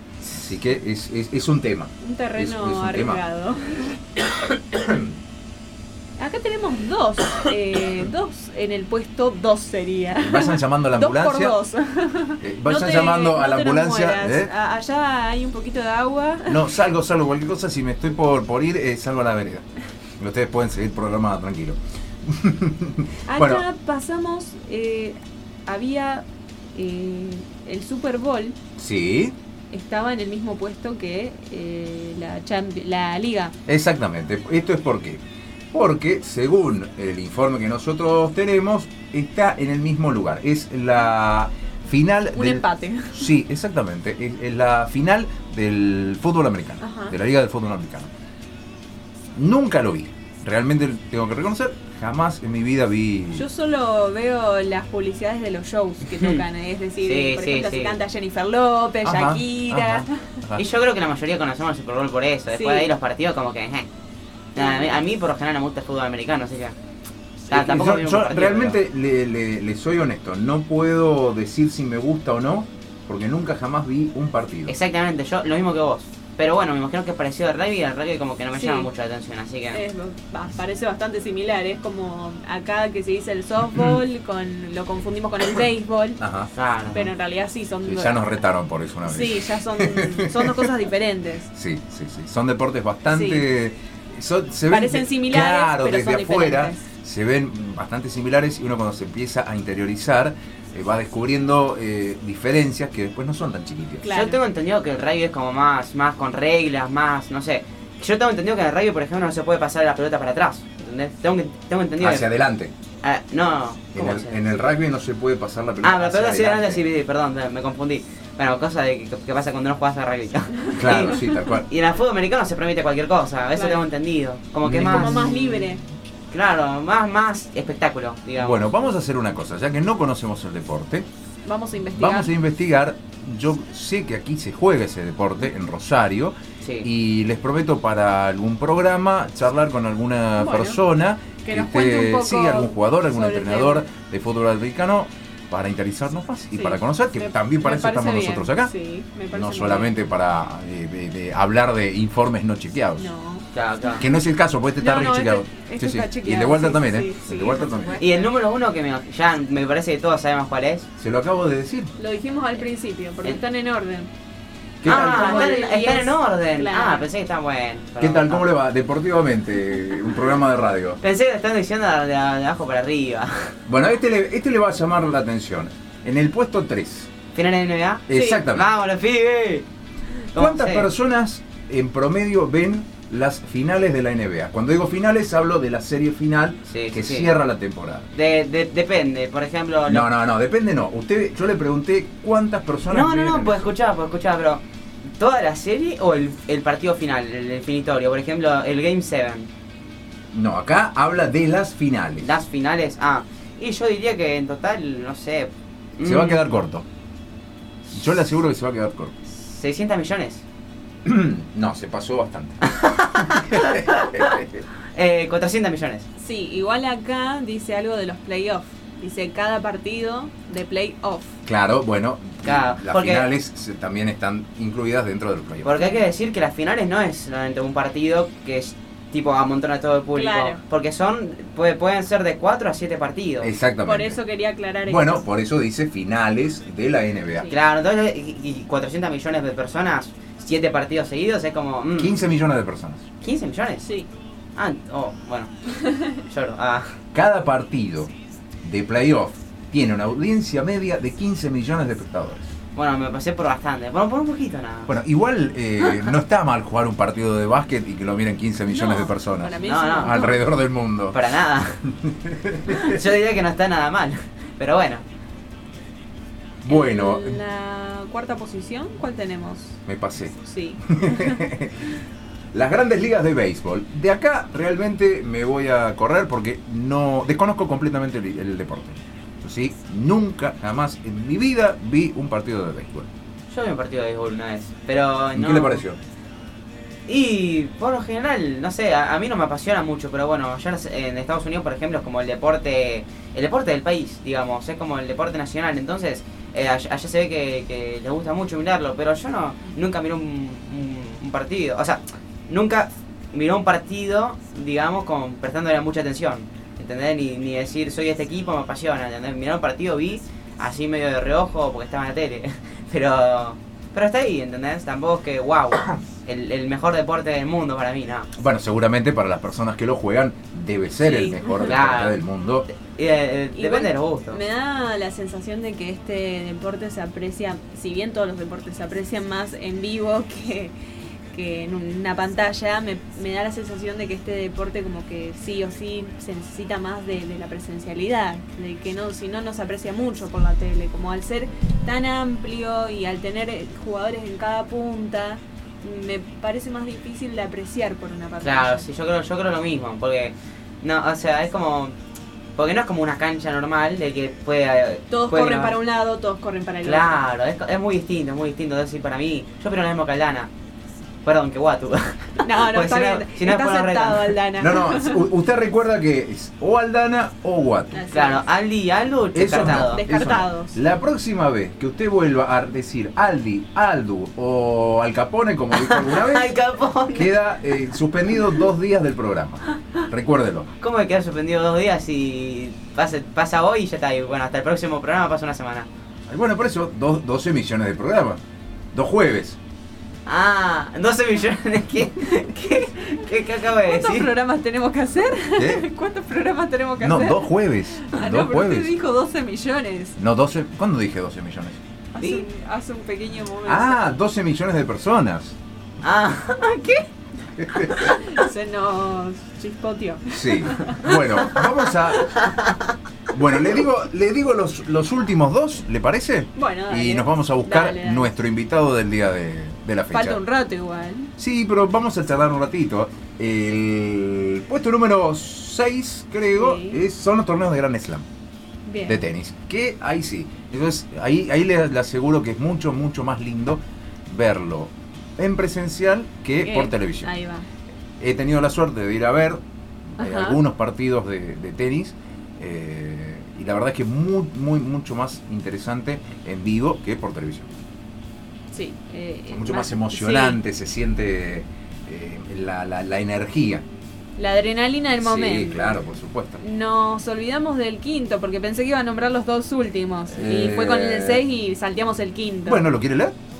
Así que es, es- es un tema. un terreno Es- es un tema. arriesgado. Acá acá tenemos dos. eh, dos en el puesto dos sería. Vayan llamando a la Dos por ambulancia. dos. Eh, No vayan te- llamando a no la te nos ambulancia. mueras. ¿eh? A- Allá hay un poquito de agua. No, salgo, salgo, cualquier cosa, si me estoy por, por ir, eh, salgo a la vereda. Ustedes pueden seguir programada, tranquilo. Acá Bueno. pasamos, eh, había eh, el Super Bowl, Sí, estaba en el mismo puesto que eh, la, Champi- la liga. exactamente. ¿Esto es por qué? Porque, según el informe que nosotros tenemos, está en el mismo lugar. Es la final Un del- empate. Sí, exactamente. Es, es la final del fútbol americano, Ajá. de la Liga del Fútbol Americano. Nunca lo vi. Realmente tengo que reconocer, jamás en mi vida vi. Yo solo veo las publicidades de los shows que tocan, ¿eh? es decir, Sí, por sí, ejemplo, sí. se canta Jennifer López, Ajá, Shakira. ajá, ajá. Y yo creo que la mayoría conocemos el Super Bowl por eso. Después Sí. de ahí los partidos como que... eh. Nada, a, mí, a mí por lo general no me gusta el fútbol americano, así que... Ah, Eh, tampoco yo- vi yo un partido, realmente le, le- le soy honesto, no puedo decir si me gusta o no, porque nunca jamás vi un partido. Exactamente, yo lo mismo que vos. Pero bueno, me imagino que es parecido al rugby y el rugby como que no me Sí. Eh, llama mucho la atención, así que... Es- bah, parece bastante similar, es como acá que se dice el softball, con, lo confundimos con el béisbol, Ajá. Claro. pero en realidad sí son Ah. Sí, dos- ya nos retaron por eso una vez. Sí, ya son, son dos cosas diferentes. Sí, sí, sí. Son deportes bastante. son- se Parecen de- similares, Claro, pero desde son afuera diferentes. se ven bastante similares y uno cuando se empieza a interiorizar eh, va descubriendo eh, diferencias que después no son tan chiquitas. Claro. Yo tengo entendido que el rugby es como más, más con reglas, más, no sé. Yo tengo entendido que en el rugby, por ejemplo, no se puede pasar la pelota para atrás, ¿entendés? Tengo, que- tengo entendido Hacia que... adelante. Ah, no, En ¿cómo el, se- en el rugby no se puede pasar la pelota. Ah, la pelota hacia adelante, sí, adelante. sí, perdón, me confundí. Bueno, cosa de que, que pasa cuando no jugás a rugby. Claro, sí, tal cual. y en el fútbol americano se permite cualquier cosa, eso Claro. tengo entendido. Como que Es más... Como más libre. Claro, más, más espectáculo, digamos. Bueno, vamos a hacer una cosa, ya que no conocemos el deporte, Vamos a investigar. vamos a investigar. Yo sé que aquí se juega ese deporte en Rosario Sí. y les prometo para algún programa charlar con alguna Bueno, persona, que nos cuente un poco sí, algún jugador, algún sobre el entrenador de fútbol americano para interesarnos más y Sí. para conocer, que Me- también para me eso parece estamos bien, nosotros acá. sí, me parece No muy solamente para eh, de- de hablar de informes no chequeados. bien. No. Claro, claro. Que no es el caso, porque este está No, re no, este- chequeado. este Sí, está sí. Y el de chequeado, Walter sí, también, sí, ¿eh? sí, el de Walter por también. supuesto. Y el número uno que me- ya me parece que todos sabemos cuál es. Se lo acabo de decir. Lo dijimos al principio, porque Eh. están en orden. ¿Qué ah, tal? están, están en orden. Claro. Ah, pensé que están bueno. ¿Qué tal? ¿Cómo le va? Deportivamente, un programa de radio. Pensé que lo están diciendo de, de abajo para arriba. Bueno, este le, este le va a llamar la atención. En el puesto 3. Final de NBA. Sí. Exactamente. Vamos, los pibes. ¿Cómo ¿Cuántas sé? personas en promedio ven las finales de la NBA? Cuando digo finales, hablo de la serie final Sí, que sí, sí. cierra la temporada. De, de- depende, por ejemplo. No, lo- no, no, depende no. Usted, yo le pregunté cuántas personas. no, no, no, ven- pues escuchá, pues escuchá, pero. ¿Toda la serie o el, el partido final, el, el finitorio? Por ejemplo, el Game 7. No, acá habla de las finales. Las finales. Ah, y yo diría que en total, no sé. Se mm, va a quedar corto. Yo le aseguro que se va a quedar corto. 600 millones. No, se pasó bastante. Ah. Eh, 400 millones. Sí, igual acá dice algo de los playoffs. Dice cada partido de playoff. Claro, bueno, Claro, las porque- finales se- también están incluidas dentro del playoff. Porque hay que decir que las finales no es solamente un partido que es tipo amontona a todo el público. Claro. Porque son puede- pueden ser de 4 a 7 partidos. Exactamente. Por eso quería aclarar esto. bueno, por eso dice finales de la NBA. Sí. Claro, entonces y, y 400 millones de personas, 7 partidos seguidos, es como... mm, 15 millones de personas. 15 millones. Sí, Ah, oh, bueno. Lloro. Ah, Cada partido de playoff tiene una audiencia media de 15 millones de espectadores. bueno, me pasé por bastante. Bueno, por un poquito nada. Bueno, igual eh, no está mal jugar un partido de básquet y que lo miren 15 millones No, de personas para mí No, es no. un- alrededor del mundo. Para nada. Yo diría que no está nada mal. Pero bueno. Bueno, En la cuarta posición, ¿cuál tenemos? me pasé. Sí. Las grandes ligas de béisbol. De acá realmente me voy a correr porque no desconozco completamente el, el deporte. ¿Sí? Nunca, jamás en mi vida vi un partido de béisbol. Yo vi un partido de béisbol una vez. Pero no... ¿Qué le pareció? Y por lo general, no sé, a, a mí no me apasiona mucho, pero bueno, allá en Estados Unidos, por ejemplo, es como el deporte, el deporte del país, digamos, es como el deporte nacional, entonces eh, all- allá, se ve que, que les gusta mucho mirarlo, pero yo no, nunca miré un, un- un partido, o sea, nunca miró un partido, digamos, con prestándole mucha atención. ¿Entendés? Ni, ni decir soy de este equipo, me apasiona. ¿Entendés? Miró un partido, vi así medio de reojo porque estaba en la tele. Pero, pero está ahí, ¿entendés? Tampoco es que, wow, el, el mejor deporte del mundo para mí, no. Bueno, seguramente para las personas que lo juegan debe ser Sí. el mejor Claro. deporte del mundo. Eh, eh, Igual depende de los gustos. Me da la sensación de que este deporte se aprecia, si bien todos los deportes se aprecian más en vivo que, que en una pantalla, me, me da la sensación de que este deporte como que sí o sí se necesita más de, de la presencialidad, de que no, si no no se aprecia mucho por la tele, como al ser tan amplio y al tener eh, jugadores en cada punta, me parece más difícil de apreciar por una pantalla. Claro, sí, yo creo, yo creo lo mismo, porque no, o sea, es como porque no es como una cancha normal de que puede eh, Todos puede corren no- para un lado, todos corren para el otro. Claro, es, co- es muy distinto, es muy distinto, es decir, para mí, yo pero lo mismo que Aldana. Perdón, que Watu. No, no, Porque está Pues si no- bien. si no es está por la reta. aceptado, Aldana. No, no, u- usted recuerda que es o Aldana o Watu. Así claro, ah, es. Aldi y Eso Aldo no, descartado. eso no. Descartados. La próxima vez que usted vuelva a decir Aldi, Aldu o Al Capone, como dijo alguna Al vez, Capone. queda eh, suspendido dos días del programa. Recuérdelo. ¿Cómo me quedar suspendido dos días y pasa, pasa hoy y ya está? Y bueno, hasta el próximo programa pasa una semana. Y Bueno, por eso, dos, 12 emisiones de programa. Dos jueves. Ah, 12 millones, ¿qué? ¿Qué, qué, qué acabo de ¿Cuántos decir? programas tenemos que hacer? ¿Eh? ¿Cuántos programas tenemos que No, hacer? dos jueves. Ah, no, dos pero usted jueves. dijo 12 millones. No, 12. ¿Cuándo dije 12 millones? Hace, Sí. un, hace un pequeño momento. Ah, 12 millones de personas. Ah, ¿qué? Se nos chispoteó. Sí. Bueno, vamos a. Bueno, le digo, le digo los, los últimos dos, ¿le parece? Bueno, dale. Y nos vamos a buscar Dale, dale. nuestro invitado del día de, de la fecha. Falta un rato igual. Sí, pero vamos a charlar un ratito. El puesto número 6, creo, Sí. es- son los torneos de Grand Slam Bien. de tenis. Que ahí sí. Entonces, ahí, ahí le, le aseguro que es mucho, mucho más lindo verlo en presencial que Bien. por televisión. Ahí va. He tenido la suerte de ir a ver eh, Ajá. algunos partidos de, de tenis. eh, y la verdad es que es muy, muy, mucho más interesante en vivo que por televisión. Sí. eh, Es mucho más sí. emocionante, se siente eh, la, la- la energía. La adrenalina del momento. Sí, claro, por supuesto. Nos olvidamos del quinto porque pensé que iba a nombrar los dos últimos. Eh. Y fue con el 6 y salteamos el quinto. Bueno, ¿lo quiere leer?